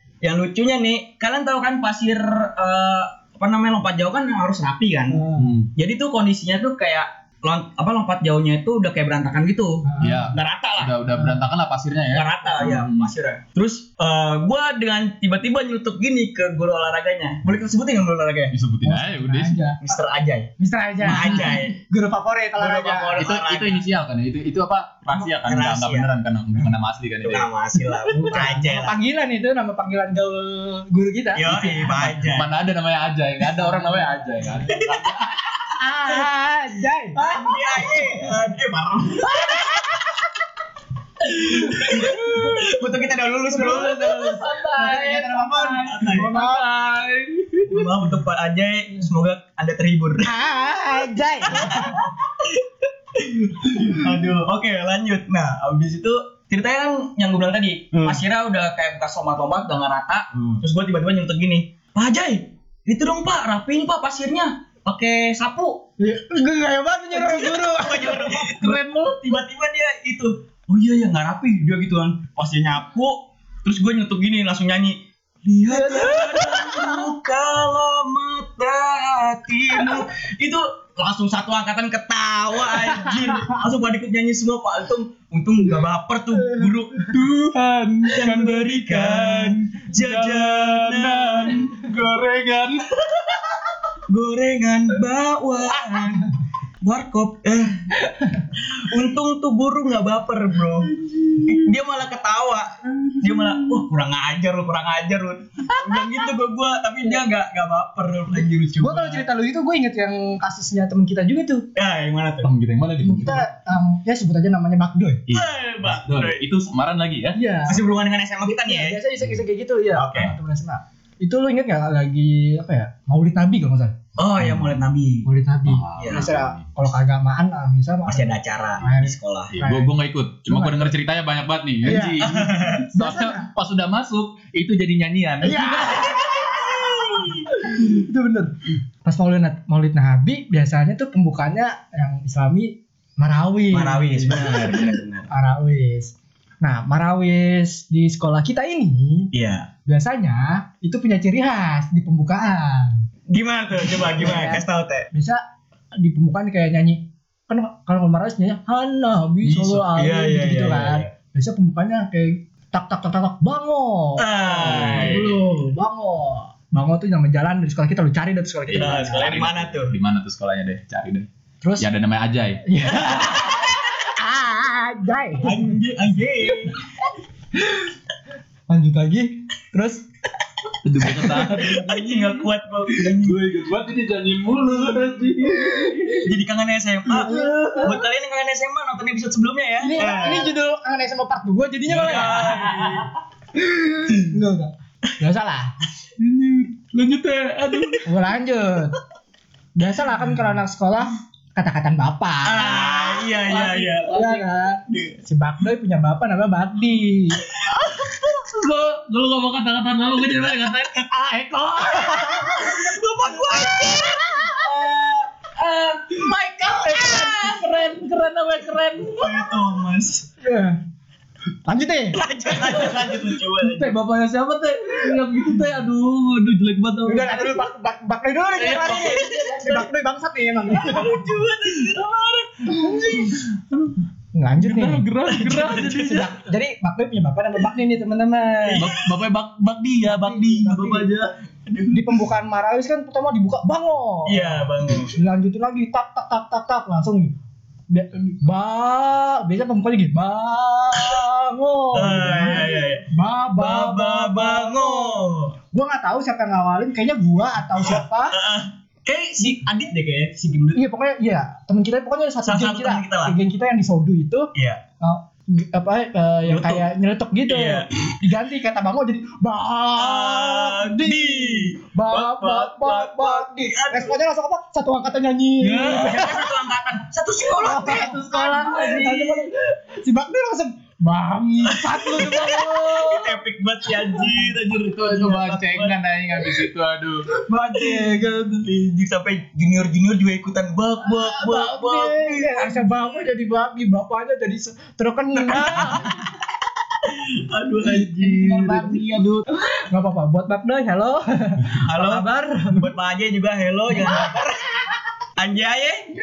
yang lucunya nih, kalian tahu kan pasir eh, apa namanya lompat jauh kan harus rapi kan? Ah. Hmm. Jadi tuh kondisinya tuh kayak lon- apa lompat jauhnya itu udah kayak berantakan gitu. Ah. Iya. Udah rata lah. Udah udah berantakan lah pasirnya ya. Udah rata ya pasirnya. Terus eh, gua dengan tiba-tiba nyelutup gini ke guru olahraganya. Boleh kita sebutin nggak guru olahraganya? Disebutin aja udah. aja. Mister Ajay. Mister aja. Nah, Ajay. Guru favorit Guru olahraga. favorit. Itu itu inisial kan ya? Itu itu apa? Rahasia kan enggak enggak Rahasia. beneran kan bukan nama asli kan Itu itu. nama asli lah. Bukan Ajay Nama lah. Panggilan itu nama panggilan gaul guru kita. Iya. Yo, Pak Ajay. Mana ada namanya aja, enggak ada orang namanya aja kan. Ah, Ajay. Iya, Ajay, marah. Untuk kita udah lulus bro. Santai. Santai. Maaf untuk Pak Ajay, semoga anda terhibur. Ajay. Aduh, oke lanjut. Nah, abis itu ceritanya kan yang gue bilang tadi, pasirnya udah kayak bekas lompat-lompat, udah nggak rata. Terus gue tiba-tiba nyentuh gini, Pak Ajay, itu dong Pak, rapiin Pak pasirnya, pakai sapu. Gue gak banget nyuruh guru. Oh, Keren banget. Tiba-tiba dia itu, oh iya ya nggak rapi dia gitu kan, pasir nyapu. Terus gue nyentuh gini langsung nyanyi. Lihat padaku kalau mata hatimu itu langsung satu angkatan ketawa anjir langsung pada ikut nyanyi semua pak untung untung nggak baper tuh guru Tuhan Jangan berikan jajanan gorengan. gorengan bawaan warkop eh untung tuh guru nggak baper bro dia malah ketawa dia malah wah kurang ajar lu kurang ajar lu bilang gitu gue gua tapi dia nggak nggak baper lagi lucu Gue kalau banget. cerita lu itu gue inget yang kasusnya temen kita juga tuh. ya yang mana tuh Temen kita gitu, yang mana nih? Kita em, ya sebut aja namanya Bagdoy. Iya. Eh, Mbak. Doi, itu samaran lagi ya? Iya. masih berhubungan dengan SMA kita nih ya Iya, biasa iseng-iseng kayak gitu ya. Oke. Temen SMA. Itu lu inget gak lagi apa ya? Maulid Nabi kalau nggak salah. oh ya mulai nabi Maulid Nabi. Iya. Misalnya kalau keagamaan ah bisa mah. masih ada acara di sekolah Iya, gue gue gak ikut. Cuma gue denger ceritanya banyak banget nih. Iya. Anjing. Soalnya pas udah masuk itu jadi nyanyian. Iya. itu bener. Pas Maulid Na- Maulid Nabi biasanya tuh pembukaannya yang Islami Marawi. Marawis Iya. benar benar benar Marawis. Nah, Marawis di sekolah kita ini iya biasanya itu punya ciri khas di pembukaan. gimana tuh coba Iya. gimana kasih tahu teh Bisa di pembukaan kayak nyanyi kan kalau Marawis nyanyi Hana bisa Bisa. lo Iya, iya, gitu iya, kan. iya, Biasa pembukaannya kayak tak tak tak tak, tak bango. ah Dulu bango. Bango tuh nama jalan dari sekolah kita lu cari dari sekolah kita. Nah, sekolahnya di mana tuh? Iya, Di mana tuh sekolahnya deh? Cari deh. Terus Ya ada namanya Ajay. Ajay. Anjing, anjing. Lanjut lagi. Terus Itu gue ketahan. Anjing gak kuat bang. Gue ikut banget ini nyanyi mulu nanti. Jadi kangen SMA. Buat kalian yang kangen SMA nonton episode sebelumnya ya. Iya. ini ini judul aneh sama part 2 jadinya malah ya. Iya. Enggak enggak. ya. Enggak salah. Lanjut deh. Aduh. Gue lanjut. Biasa lah kan kalau anak sekolah kata-kataan bapak. ya? Ah, iya iya iya. Iya kan? Si Bakdoy punya bapak namanya Bakdi. Lo lo ngomong kata-kata lo gue jadi banyak ngatain. Ah Eko. Bapak gua. Eh, Michael eh, Keren, keren apa keren. Thomas. Iya. Lanjut deh. Lanjut lanjut lanjut lucu banget. Teh bapaknya siapa teh? Yang gitu teh aduh aduh jelek banget. Udah ada dulu bak bak bakdoy dulu nih kemarin. Si Bakdoy bangsat nih emang. Lucu banget anjir. Lanjut nih. Gerah gerah Si Bak- Jadi Bakdoy punya bapak namanya Bakdi nih teman-teman. Bapak bak bak ya, dia bak di bapak aja. di pembukaan Marawis kan pertama dibuka bango Iya bang. dilanjutin lagi tak tak tak tak tak langsung bi- ba biasa pembukaan lagi bango Ah, iya iya iya. ba ba ba Baba bango. gua nggak tahu siapa yang ngawalin kayaknya gua atau siapa Ah, Kayak si Adit deh kayaknya si gendut. iya pokoknya iya temen kita pokoknya satu Salah geng satu kita temen kita lah. geng kita yang disodu itu Iya. eh, g- apa eh, yang Nyeletuk. kayak nyeletuk gitu Iya. diganti kata bango jadi ba Adi. ba ba ba ba di responnya langsung apa satu angkatan nyanyi Iya. satu angkatan, satu sekolah, Iya. satu sekolah si Bakdo langsung bangsat lu semua Epic banget si anjir, anjir itu Itu bancengan aja habis itu Gitu, aduh. Bajengan, anjir sampai junior junior juga ikutan bak bak bak bak. Asal bapak jadi babi, bapaknya jadi se- terkenal. Aduh anjir. Babi, aduh. Gak apa-apa, buat Bakdo, halo. Halo, Kabar? buat Pak Aja juga hello jangan baper. Anjay.